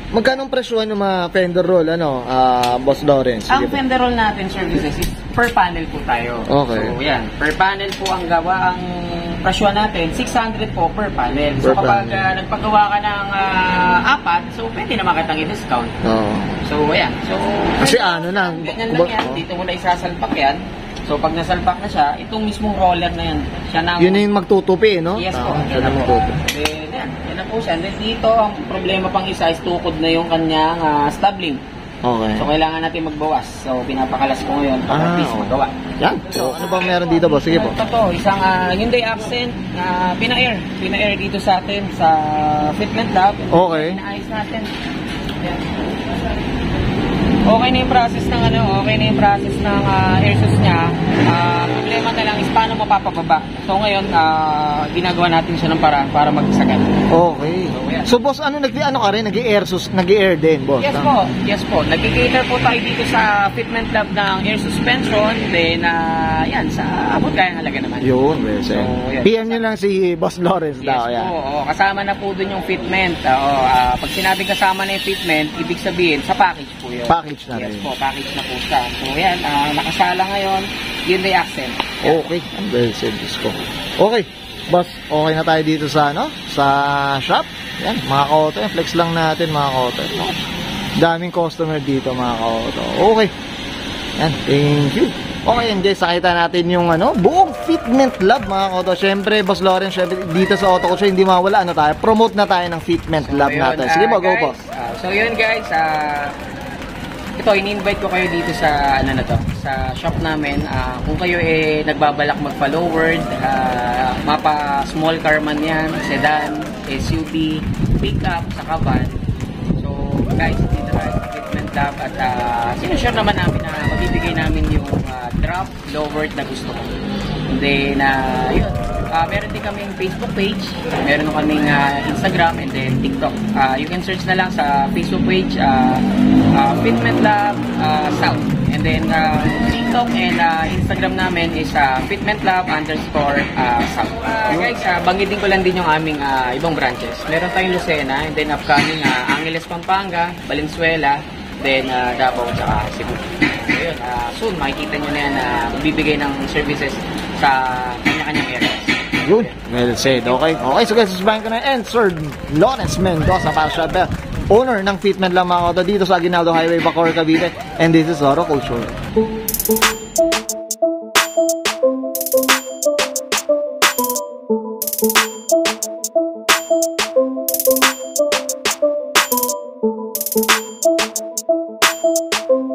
Magkano ang presyohan ng mga fender roll, ano, ah, boss Lawrence? Ang Sige po. fenderol natin services is per panel po tayo. Okay. So, yan. Per panel po ang gawa. Ang presyo natin, 600 po per panel. so, Per kapag panel. ah, nagpagawa ka ng ah, apat, so pwede naman kitang i-discount. Oo. So, ayan. So, Kasi ano na, Ganyan lang kumbaga- yan. oh. Dito mo na isasalpak yan. So, pag nasalpak na siya, itong mismong roller na yan, siya na Yun na yung magtutupi, no? Yes po. Ah, yan Yun na ang po. magtutupi. Then, yan. Yan na po siya. Then, dito, ang problema pang isa is tukod na yung kanyang ah, stabling. Okay. So, kailangan natin magbawas. So, pinapakalas ko ngayon para Ah, at least magawa. Yan. So, ano bang meron dito, boss? Sige po. Ito po, isang uh, Hyundai Accent na pina-air. Pina-air dito sa atin sa Fitment Lab. Okay. Inaayos natin. Yan. Okay na yung process ng ano, okay na yung process ng ah, air sauce niya. Ah, problema na lang is paano mapapababa. So ngayon, ah, ginagawa natin siya ng paraan para magsagan. Okay. So. So, boss, ano, nag ano ka rin? Nag-air sus, nag-air din, boss? Yes po, yes po. Nag-cater po tayo dito sa Fitment Lab ng air suspension. Then, ah, yan, sa abot kayang halaga naman. Yun, said. So, yan. PM nyo lang si Boss Lawrence Yes daw. po, Yan. oo. kasama na po dun yung fitment. Oo, ah, pag sinabing kasama na yung fitment, ibig sabihin, sa package po yun. Package na Yes rin. po, package na po siya. So yan, ah, nakasala ngayon, yun the accent. Okay. Well said, Diyos ko. Okay. Boss, okay na tayo dito sa, ano? Sa shop. Yan, mga. Yan, flex lang natin, mga ka-auto. No? Daming customer dito, mga ka-auto. Okay. Yan, thank you. Okay, and guys, nakita natin yung ano, buong fitment lab mga auto. Syempre, Boss Lawrence, syempre, dito sa auto ko siya hindi mawala ano tayo. Promote na tayo ng fitment lab So, yun, natin. Sige ah, po, go guys, po. ah, so yun guys, ah, ito, ini-invite ko kayo dito sa, ano na to, sa shop namin. Ah, kung kayo eh nagbabalak mag-forward, ah, mapa small car man yan, sedan, SUV, pickup, saka van. So guys, dito sa Fitment Lab at uh, sinashare naman namin na mabibigay namin yung ah, drop lowered na gusto ko. And then, ah, yun. Ah, meron din kaming Facebook page, meron din kaming ah, Instagram, and then TikTok. Ah, you can search na lang sa Facebook page, uh, Fitment Lab ah, South. And then, ah, TikTok and ah, Instagram namin is uh, Fitment Lab underscore ah, South. Ah, guys, uh, banggitin ko lang din yung aming ah, ibang branches. Meron tayong Lucena, and then upcoming uh, Angeles, Pampanga, Valenzuela, then uh, Davao, tsaka Cebu. So, yun, ah, soon makikita nyo na yan na magbibigay ng services sa kanya-kanyang areas. Yun, well said. Okay, okay. So guys, susubahin ko na and Lawrence Mendoza para siya bell. Owner ng Fitment lang mga koto dito sa Aguinaldo Highway, Bacoor, Cavite. And this is Oro Culture.